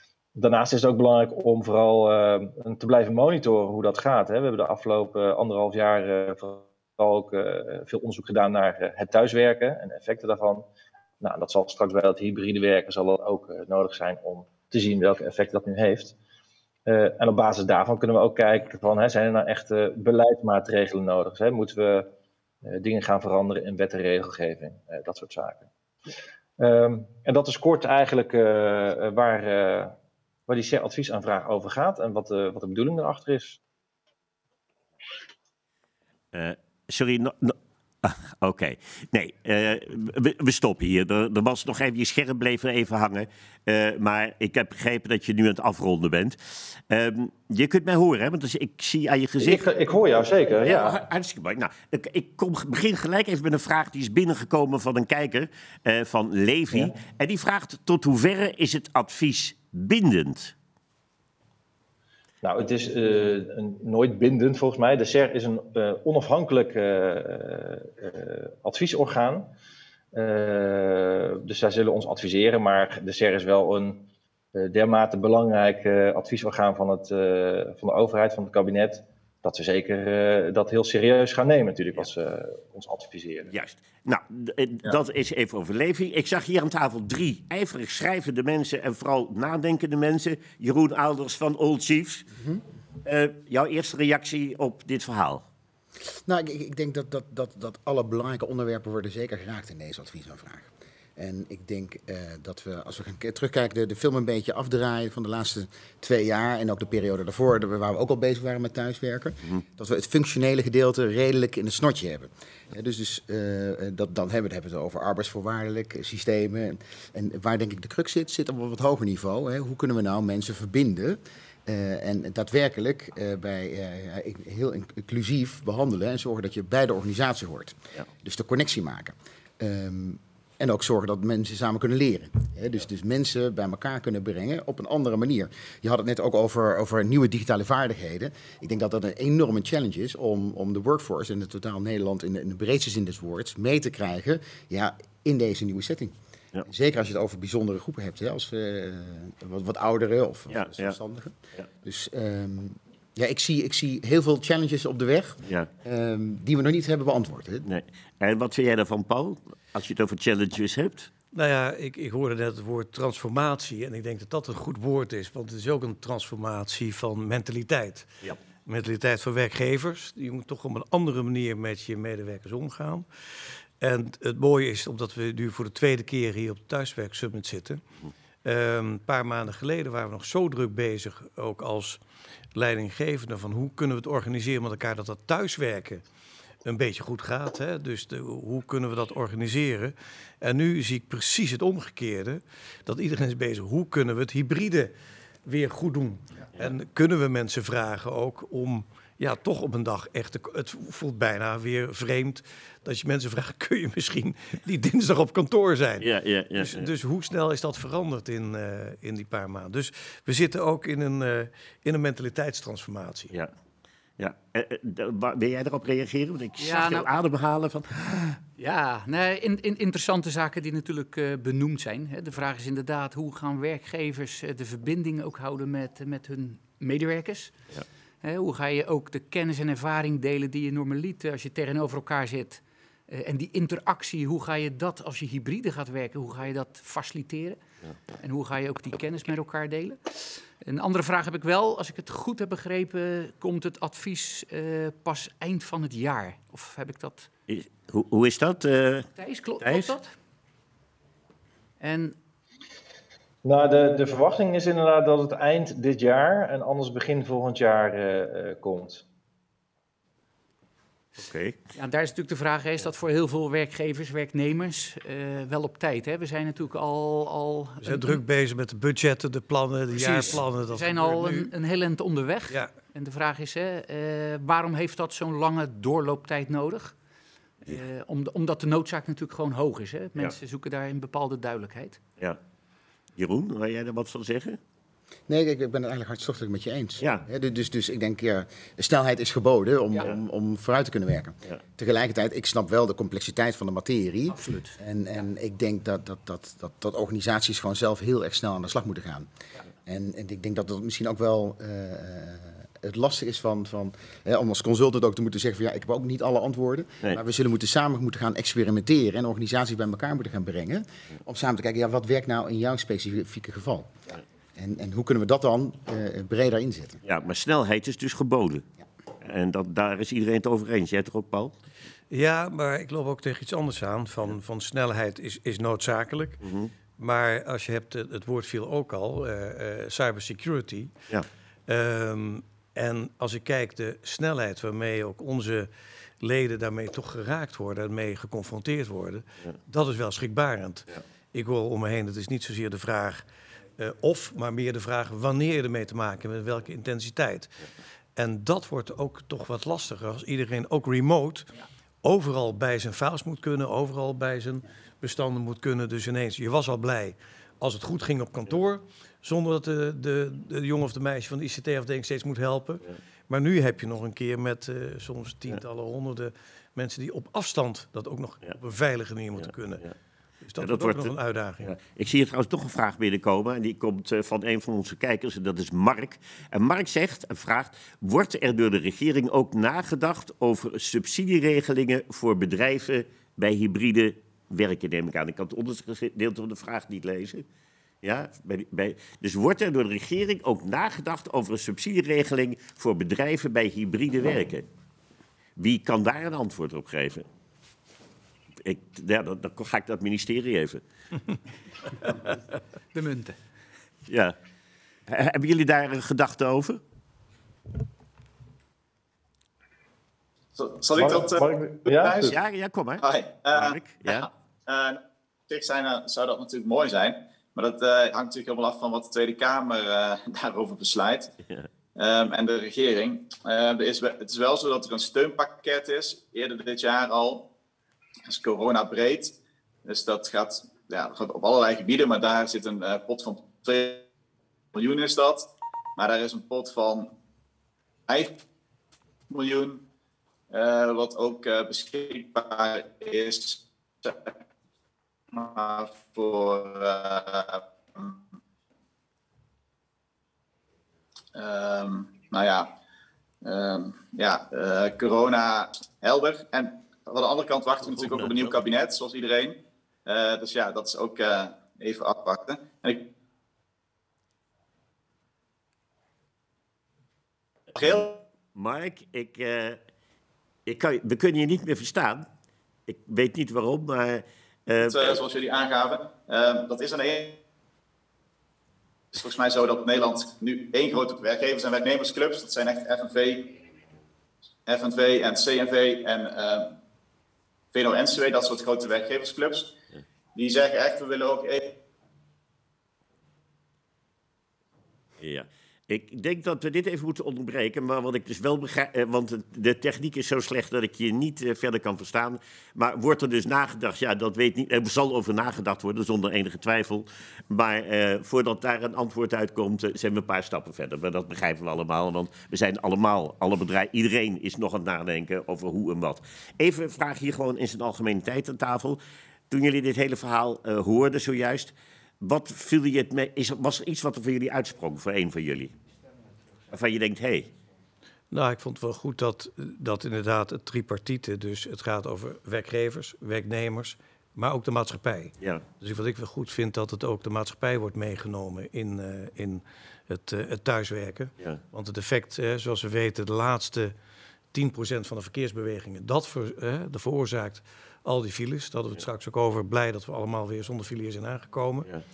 Daarnaast is het ook belangrijk om vooral te blijven monitoren hoe dat gaat. Hè? We hebben de afgelopen anderhalf jaar vooral ook veel onderzoek gedaan naar het thuiswerken en effecten daarvan. Nou, dat zal straks bij het hybride werken zal dat ook nodig zijn om te zien welke effecten dat nu heeft. Uh, en op basis daarvan kunnen we ook kijken van, hè, zijn er nou echt uh, beleidsmaatregelen nodig? Hè? Moeten we uh, dingen gaan veranderen in wet en regelgeving? dat soort zaken. Um, en dat is kort eigenlijk waar, waar die adviesaanvraag over gaat en wat, wat de bedoeling erachter is. sorry, Ah, Oké. Nee, uh, we, we, stoppen hier. Er, er, was nog even, je scherm bleef er even hangen. Uh, maar ik heb begrepen dat je nu aan het afronden bent. Um, je kunt mij horen, hè? Want dus ik zie aan je gezicht... Ik, ik hoor jou zeker, ja. ja. Hartstikke mooi. Nou, ik, ik kom, begin gelijk even met een vraag die is binnengekomen van een kijker, uh, van Levi. Ja. En die vraagt, tot hoeverre is het advies bindend? Nou, het is uh, een, nooit bindend volgens mij. De SER is een uh, onafhankelijk uh, adviesorgaan. dus zij zullen ons adviseren, maar de SER is wel een dermate belangrijk adviesorgaan van, het, van de overheid, van het kabinet dat we zeker uh, dat heel serieus gaan nemen, natuurlijk, als ze ons adviseren. Juist. Nou, ja. dat is even over Levi. Ik zag hier aan tafel drie ijverig schrijvende mensen en vooral nadenkende mensen. Jeroen Aalders van Old Chiefs. Mm -hmm. uh, jouw eerste reactie op dit verhaal? Nou, ik, ik denk dat, dat, dat, dat alle belangrijke onderwerpen worden zeker geraakt in deze adviesaanvraag. En ik denk uh, dat we, als we gaan terugkijken, de, de, film een beetje afdraaien van de laatste twee jaar. En ook de periode daarvoor, waar we ook al bezig waren met thuiswerken. Mm. Dat we het functionele gedeelte redelijk in het snotje hebben. Ja, dus dus uh, dat, dan hebben we, hebben het over arbeidsvoorwaardelijk systemen. En, en, waar denk ik de crux zit, zit op een wat hoger niveau. Hè. Hoe kunnen we nou mensen verbinden? Uh, en daadwerkelijk uh, bij, uh, heel inclusief behandelen en zorgen dat je bij de organisatie hoort. Ja. Dus de connectie maken. Um, en ook zorgen dat mensen samen kunnen leren. dus, dus mensen bij elkaar kunnen brengen op een andere manier. Je had het net ook over, over nieuwe digitale vaardigheden. Ik denk dat dat een enorme challenge is om, om de workforce in het totaal Nederland in de, in de breedste zin des woords mee te krijgen ja, in deze nieuwe setting. Ja. Zeker als je het over bijzondere groepen hebt, hè, als uh, wat, wat ouderen of ja, zelfstandigen. Ja. Dus um, ja, ik zie, ik zie heel veel challenges op de weg ja. um, die we nog niet hebben beantwoord. Hè. Nee. En wat vind jij daarvan, Paul? Als je het over challenges hebt. Nou ja, ik, ik hoorde net het woord transformatie. En ik denk dat dat een goed woord is. Want het is ook een transformatie van mentaliteit. Ja. Mentaliteit van werkgevers. Je moet toch op een andere manier met je medewerkers omgaan. En het mooie is, omdat we nu voor de tweede keer hier op de Thuiswerk Summit zitten. Um, een paar maanden geleden waren we nog zo druk bezig, ook als leidinggevende, van hoe kunnen we het organiseren met elkaar dat dat thuiswerken een beetje goed gaat. Hè? Dus de, hoe kunnen we dat organiseren? En nu zie ik precies het omgekeerde. Dat iedereen is bezig. Hoe kunnen we het hybride weer goed doen. En kunnen we mensen vragen ook om ja, toch op een dag echt. Het voelt bijna weer vreemd dat je mensen vraagt: kun je misschien die dinsdag op kantoor zijn? Ja, ja, ja, dus, dus, hoe snel is dat veranderd in, uh, in die paar maanden? Dus we zitten ook in een, uh, in een mentaliteitstransformatie. Ja. Ja, uh, wil jij erop reageren? Want ik ja, zag nou, ademhalen van... Ja, nee, in, in, interessante zaken die natuurlijk uh, benoemd zijn. Hè. De vraag is inderdaad, hoe gaan werkgevers uh, de verbinding ook houden met, met hun medewerkers? Ja. Hoe ga je ook de kennis en ervaring delen die je normaliter als je tegenover elkaar zit? en die interactie, hoe ga je dat als je hybride gaat werken, hoe ga je dat faciliteren? Ja. En hoe ga je ook die kennis met elkaar delen? Een andere vraag heb ik wel. Als ik het goed heb begrepen, komt het advies uh, pas eind van het jaar? Of heb ik dat... hoe, hoe, is dat? Uh, Thijs? klopt dat? En... Nou, de, de verwachting is inderdaad dat het eind dit jaar en anders begin volgend jaar uh, komt. Oké. Ja, daar is natuurlijk de vraag, is dat voor heel veel werkgevers, werknemers, uh, wel op tijd? Hè? We zijn natuurlijk al... al we zijn druk bezig met de budgetten, de plannen, de jaarplannen. Dat we zijn al een, een heel eind onderweg. Ja. En de vraag is, hè, uh, waarom heeft dat zo'n lange doorlooptijd nodig? Uh, om, omdat de noodzaak natuurlijk gewoon hoog is. Hè? Mensen zoeken daar een bepaalde duidelijkheid. Ja. Jeroen, wil jij er wat van zeggen? Nee, ik, ben het eigenlijk hartstochtelijk met je eens. Ja. dus, dus ik denk, ja, de snelheid is geboden om, om, om vooruit te kunnen werken. Ja. Tegelijkertijd, ik snap wel de complexiteit van de materie. Absoluut. En, en ik denk dat, dat, dat, dat, dat organisaties gewoon zelf heel erg snel aan de slag moeten gaan. En, en ik denk dat dat misschien ook wel... Uh, het lastig is van, van hè, om als consultant ook te moeten zeggen van ja, ik heb ook niet alle antwoorden. Maar we zullen moeten samen moeten gaan experimenteren en organisaties bij elkaar moeten gaan brengen. Om samen te kijken, ja, wat werkt nou in jouw specifieke geval? En, en hoe kunnen we dat dan uh, breder inzetten? Ja, maar snelheid is dus geboden. Ja. En dat, daar is iedereen het over eens. Jij toch ook, Paul? Ja, maar ik loop ook tegen iets anders aan. Van, van snelheid is, is noodzakelijk. Mhm. Maar als je hebt, het woord viel ook al, uh, uh, cybersecurity. Ja. Um, en als ik kijk de snelheid waarmee ook onze leden daarmee toch geraakt worden, daarmee geconfronteerd worden, ja. dat is wel schrikbarend. Ja. Ik hoor om me heen, het is niet zozeer de vraag uh, of, maar meer de vraag wanneer je ermee te maken hebt, met welke intensiteit. En dat wordt ook toch wat lastiger als iedereen ook remote overal bij zijn files moet kunnen, overal bij zijn bestanden moet kunnen. Dus ineens, je was al blij als het goed ging op kantoor, zonder dat de, de, de jongen of de meisje van de ICT-afdeling steeds moet helpen. Maar nu heb je nog een keer met uh, soms tientallen, honderden mensen die op afstand dat ook nog op een veilige manier moeten kunnen. Dus dat, dat wordt nog een uitdaging. Ja. Ik zie hier trouwens toch een vraag binnenkomen. En die komt uh, van een van onze kijkers. En dat is Mark. En Mark zegt en vraagt: Wordt er door de regering ook nagedacht over subsidieregelingen voor bedrijven bij hybride werken? Neem ik aan. Ik kan het onderste gedeelte van de vraag niet lezen. Ja, bij, bij, dus wordt er door de regering ook nagedacht over een subsidieregeling voor bedrijven bij hybride werken? Wie kan daar een antwoord op geven? ik, ja, dan, dan, ga ik dat ministerie even. De munten. Ja. Hebben jullie daar een gedachte over? Zal ik dat uh, ja? ja? ja, kom maar. Hi. Uh, ja. Uh, zich zijn, zou dat natuurlijk mooi zijn. Maar dat hangt natuurlijk helemaal af van wat de Tweede Kamer daarover besluit. Ja. Um, en de regering. er is, het is wel zo dat er een steunpakket is, eerder dit jaar al, is corona breed. Dus dat gaat, ja, dat gaat op allerlei gebieden, maar daar zit een uh, pot van 2 miljoen is dat. Maar daar is een pot van 5 miljoen, uh, wat ook beschikbaar is maar voor um, nou ja, um, ja corona helder. En aan de andere kant wachten we natuurlijk ook op een nieuw kabinet, zoals iedereen. Uh, dus ja, dat is ook even afwachten. En ik... Mark, ik, ik kan, we kunnen je niet meer verstaan. Ik weet niet waarom, maar... Het, zoals jullie aangaven, dat is een Het is volgens mij zo dat Nederland nu één grote werkgevers- en werknemersclubs, dat zijn echt FNV, FNV en CNV en VNO-NCW, dat soort grote werkgeversclubs, die zeggen echt, we willen ook even... Ja. Ik denk dat we dit even moeten onderbreken, maar wat ik dus wel begrijp, eh, want de techniek is zo slecht dat ik je niet eh, verder kan verstaan. Maar wordt er dus nagedacht? Ja, dat weet niet. Er zal over nagedacht worden, zonder enige twijfel. Maar eh, voordat daar een antwoord uitkomt, eh, zijn we een paar stappen verder. Maar dat begrijpen we allemaal, want we zijn allemaal, alle bedrijven, iedereen is nog aan het nadenken over hoe en wat. Even een vraag hier gewoon in zijn algemene tijd aan tafel. Toen jullie dit hele verhaal uh, hoorden zojuist. Wat viel je het mee? Is, was er iets wat er voor jullie uitsprong, voor een van jullie? Waarvan je denkt, hé. Hey. Nou, ik vond het wel goed dat, dat inderdaad het tripartite, dus het gaat over werkgevers, werknemers, maar ook de maatschappij. Ja. Dus wat ik wel goed vind, dat het ook de maatschappij wordt meegenomen in, uh, in het, uh, het thuiswerken. Ja. Want het effect, uh, zoals we weten, de laatste 10% van de verkeersbewegingen, dat ver, veroorzaakt al die files. Daar hadden we het straks ook over. Blij dat we allemaal weer zonder files zijn aangekomen. Ja.